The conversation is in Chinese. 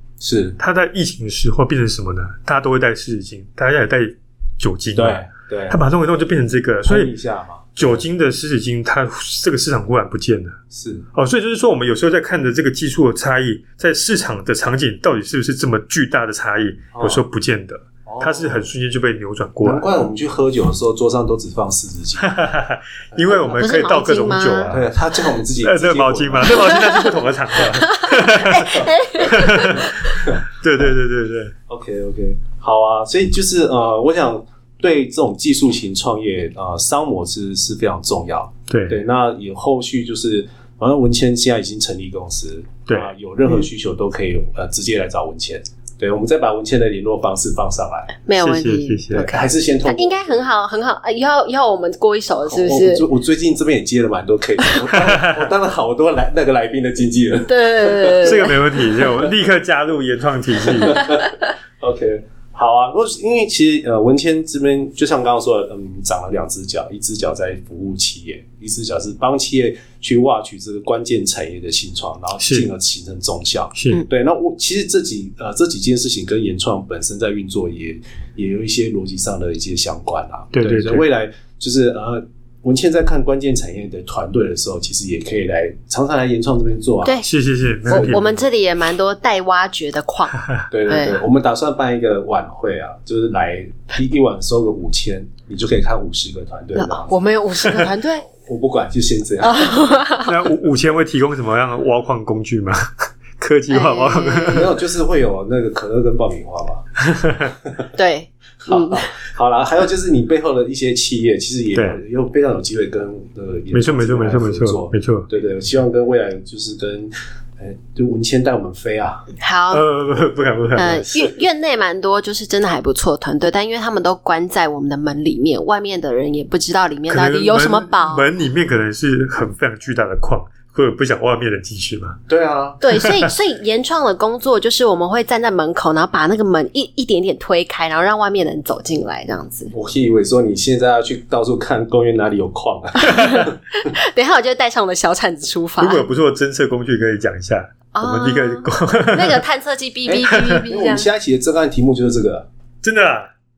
是，它在疫情的时候变成什么呢？大家都会带湿纸巾，大家也带酒精，对，对，他把弄一弄就变成这个，所喷以一下嘛，酒精的湿纸巾，它这个市场忽然不见了。是，哦，所以就是说，我们有时候在看着这个技术的差异，在市场的场景到底是不是这么巨大的差异，哦有时候不见得，哦它是很瞬间就被扭转过难来，怪我们去喝酒的时候，桌上都只放四 十几。因为我们可以倒各种酒啊。对他叫我们自己，呃， 这个毛巾嘛，这个毛巾那是不同的场合。 对对对对对， ？OK OK，好啊。所以就是呃，我想对这种技术型创业呃，商模是是非常重要。对对，那有后续就是，反正文谦现在已经成立公司，对啊有任何需求都可以呃直接来找文谦。对，我们再把文谦的联络方式放上来。没有问谢谢题。谢谢 OK 还是先通那应该很好，很好。啊要要我们过一首是不我是？最我最近这边也接了蛮多 case，我 当了我当了好多来那个来宾的经纪人。对对对对对，这个没问题，这个我立刻加入原创体系。 OK，好啊。如果是因为其实呃，文谦这边就像刚刚说的，嗯，长了两只脚，一只脚在服务企业，一只脚是帮企业去挖取这个关键产业的新创，然后是进而形成中效。嗯是，对，那我其实这几呃这几件事情跟原创本身在运作也也有一些逻辑上的一些相关啦、对对所以对未来就是呃。文倩在看关键产业的团队的时候，其实也可以来常常来原创这边做啊。对谢谢谢，没问题。我我们这里也蛮多待挖掘的 矿，对对对，对我们打算办一个晚会啊，就是来一一晚收个五千，你就可以看五十个团队那嘛。我们有五十个 团队，我不管，就先这样。 那五五千会提供什么样的挖矿工具吗？ 科技化挖矿工具没有，就是会有那个可乐跟爆米花嘛。 对，好嗯好好啦，还有就是你背后的一些企业，其实也对有非常有机会跟呃，没错，没错，没错，没错，没错。对对，我希望跟未来就是跟， 呃，就文谦带我们飞啊，好，呃，不不敢，不敢。呃，院院内蛮多，就是真的还不错的团队，但因为他们都关在我们的门里面，外面的人也不知道里面可到能底有什么门宝。门里面可能是很非常巨大的矿，或者不想外面人进去嘛。对啊，对，所以所以原创的工作就是我们会站在门口，然后把那个门一一点点推开，然后让外面的人走进来，这样子。我以为说你现在要去到处看公园哪里有矿 啊，等一下我就会带上我的小铲子出发如。果有不错的侦测工具，可以讲一哎下。啊我们立刻过， 那个探测器哔因哔哔哔哔为这我们样。下一期的这个案题目就是这个，真的啊，